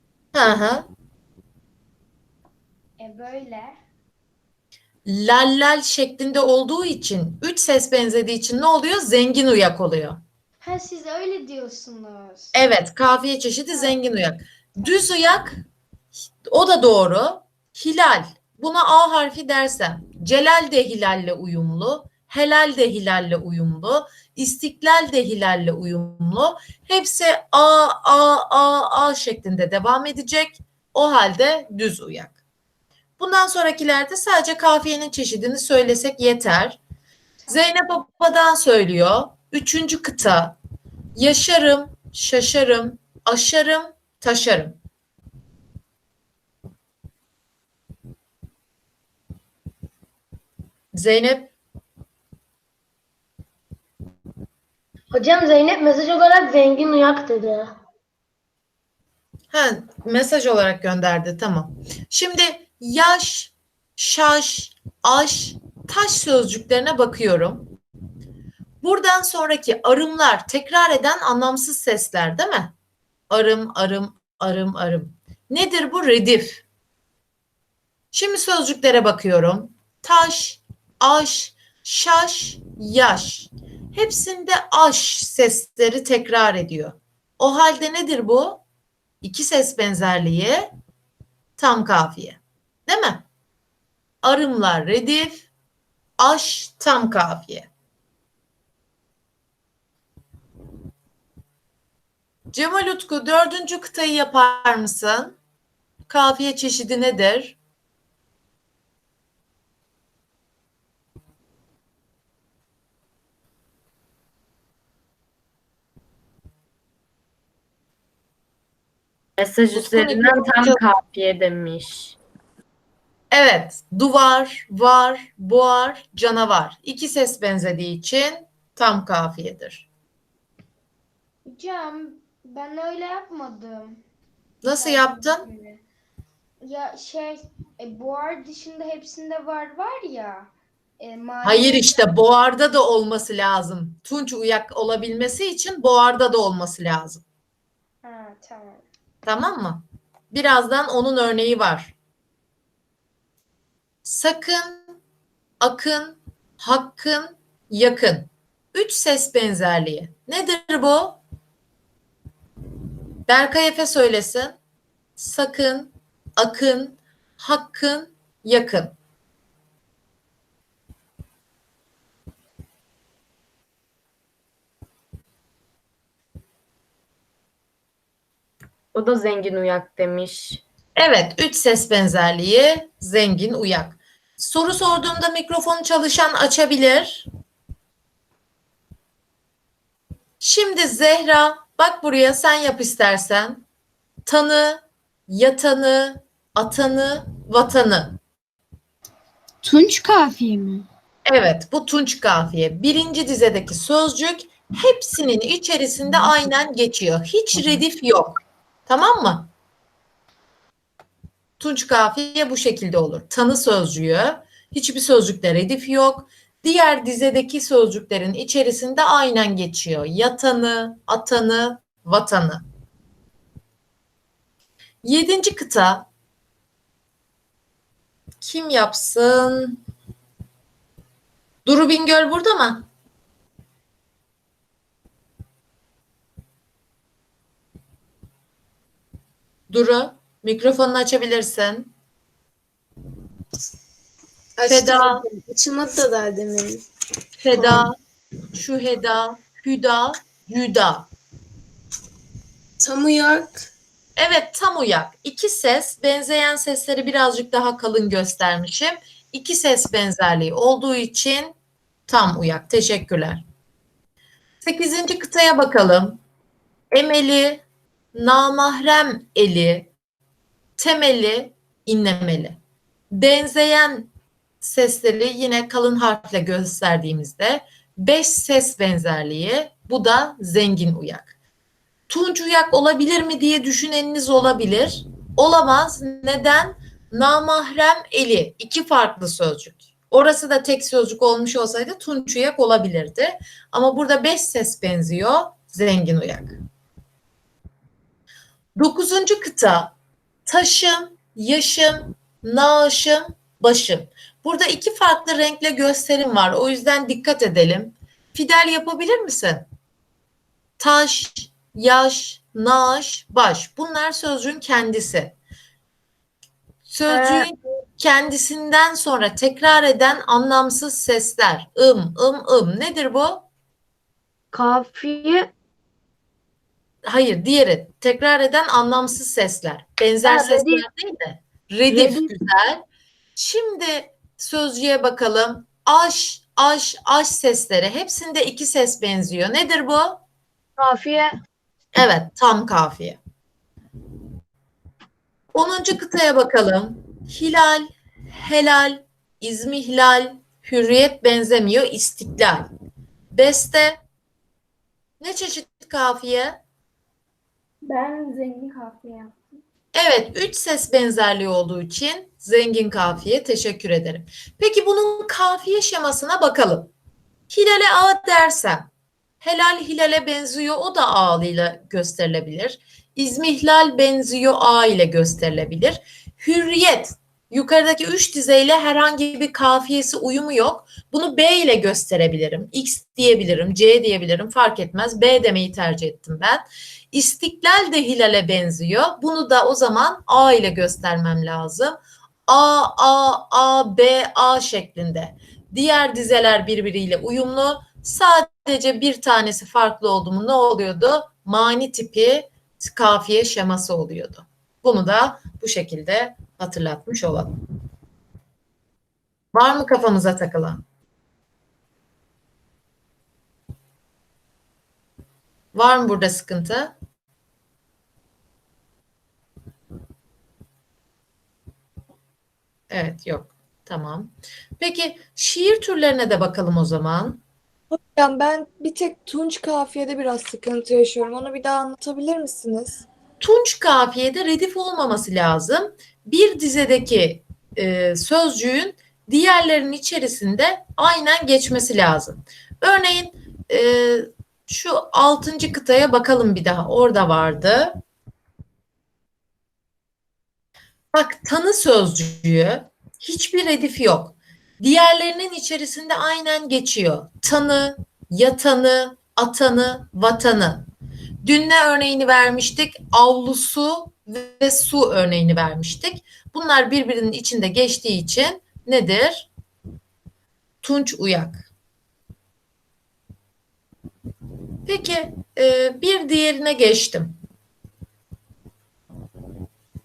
Hı hı. E böyle. Lal lal şeklinde olduğu için, üç ses benzediği için ne oluyor? Zengin uyak oluyor. Ha siz öyle diyorsunuz. Evet, kafiye çeşidi zengin uyak. Düz uyak, o da doğru. Hilal, buna A harfi dersem, Celal de hilalle uyumlu, helal de hilalle uyumlu, istiklal de hilalle uyumlu. Hepsi A, A, A, A şeklinde devam edecek. O halde düz uyak. Bundan sonrakilerde sadece kafiyenin çeşidini söylesek yeter. Zeynep Baba'dan söylüyor. Üçüncü kıta. Yaşarım, şaşarım, aşarım, taşarım. Zeynep, Hocam Zeynep mesaj olarak zengin uyak dedi. ha, mesaj olarak gönderdi tamam. Şimdi yaş, şaş, aş, taş sözcüklerine bakıyorum. Buradan sonraki arımlar tekrar eden anlamsız sesler değil mi? Arım, arım, arım, arım. Nedir bu? Redif. Şimdi sözcüklere bakıyorum. Taş, aş, şaş, yaş. Hepsinde aş sesleri tekrar ediyor. O halde nedir bu? İki ses benzerliği tam kafiye. Değil mi? Arımlar redif, aş tam kafiye. Cemal Utku dördüncü kıtayı yapar mısın? Kafiye çeşidi nedir? Mesaj üzerinden tam kafiye demiş. Evet, duvar, var, boğar, canavar. İki ses benzediği için tam kafiyedir. Hocam ben öyle yapmadım. Nasıl yaptın? Ya şey e, buhar dışında hepsinde var var ya. E, mani- Hayır işte boğarda da olması lazım. Tunç uyak olabilmesi için boğarda da olması lazım. Ha tamam. Tamam mı? Birazdan onun örneği var. Sakın, akın, hakkın, yakın. Üç ses benzerliği. Nedir bu? Berkay Efe söylesin. Sakın, akın, hakkın, yakın. O da zengin uyak demiş. Evet, üç ses benzerliği zengin uyak. Soru sorduğumda mikrofon çalışan açabilir. Şimdi Zehra, bak buraya sen yap istersen. Tanı, yatanı, atanı, vatanı. Tunç kafiye mi? Evet, bu tunç kafiye. Birinci dizedeki sözcük hepsinin içerisinde aynen geçiyor. Hiç redif yok. Tamam mı? Tunç kafiye bu şekilde olur. Tanı sözcüğü, hiçbir sözcükte redif yok. Diğer dizedeki sözcüklerin içerisinde aynen geçiyor. Yatanı, atanı, vatanı. Yedinci kıta. Kim yapsın? Duru Bingöl burada mı? Duru, mikrofonunu açabilirsin. Feda, Açılmadı da daha demin. Feda, Şüheda, Hüda, Yüda. Tam uyak. Evet tam uyak. İki ses benzeyen sesleri birazcık daha kalın göstermişim. İki ses benzerliği olduğu için tam uyak. Teşekkürler. Sekizinci kıtaya bakalım. Emeli, namahrem eli, temeli, inlemeli. Benzeyen sesleri yine kalın harfle gösterdiğimizde beş ses benzerliği bu da zengin uyak. Tunç uyak olabilir mi diye düşüneniniz olabilir. Olamaz. Neden? Namahrem eli. iki farklı sözcük. Orası da tek sözcük olmuş olsaydı tunç uyak olabilirdi. Ama burada beş ses benziyor. Zengin uyak. Dokuzuncu kıta. Taşım, yaşım, naaşım, başım. Burada iki farklı renkle gösterim var. O yüzden dikkat edelim. Fidel yapabilir misin? Taş, yaş, naaş, baş. Bunlar sözcüğün kendisi. Sözcüğün kendisinden sonra tekrar eden anlamsız sesler. ım, ım, ım. Nedir bu? Kafiye Hayır, diğeri. Tekrar eden anlamsız sesler. Benzer Ha, sesler redif. değil de. Redif Redif. güzel. Şimdi sözcüğe bakalım. Aş, aş, aş sesleri. Hepsinde iki ses benziyor. Nedir bu? kafiye Evet, tam kafiye. 10. kıtaya bakalım. Hilal, helal, izmihlal, hürriyet benzemiyor, istiklal. Beste ne çeşit kafiye? Ben zengin kafiye yaptım. Evet, üç ses benzerliği olduğu için zengin kafiye. Teşekkür ederim. Peki bunun kafiye şemasına bakalım. Hilale A dersem, helal hilale benziyor, o da A ile gösterilebilir. İzmihlal benziyor, A ile gösterilebilir. Hürriyet, yukarıdaki üç dizeyle herhangi bir kafiyesi uyumu yok. Bunu B ile gösterebilirim. X diyebilirim, C diyebilirim, fark etmez. B demeyi tercih ettim ben. İstiklal de hilale benziyor. Bunu da o zaman A ile göstermem lazım. A, A, A, B, A şeklinde. Diğer dizeler birbiriyle uyumlu. Sadece bir tanesi farklı oldu mu ne oluyordu? Mani tipi kafiye şeması oluyordu. Bunu da bu şekilde hatırlatmış olalım. Var mı kafamıza takılan? Var mı burada sıkıntı? Evet yok. Tamam. Peki şiir türlerine de bakalım o zaman. Hocam ben bir tek tunç kafiyede biraz sıkıntı yaşıyorum. Onu bir daha anlatabilir misiniz? Tunç kafiyede redif olmaması lazım. Bir dizedeki e, sözcüğün diğerlerinin içerisinde aynen geçmesi lazım. Örneğin e, şu altıncı kıtaya bakalım bir daha. Orada vardı. Bak tanı sözcüğü hiçbir redifi yok. Diğerlerinin içerisinde aynen geçiyor. Tanı, yatanı, atanı, vatanı. Dün ne örneğini vermiştik? Avlusu ve su örneğini vermiştik. Bunlar birbirinin içinde geçtiği için nedir? Tunç uyak. Peki e, bir diğerine geçtim.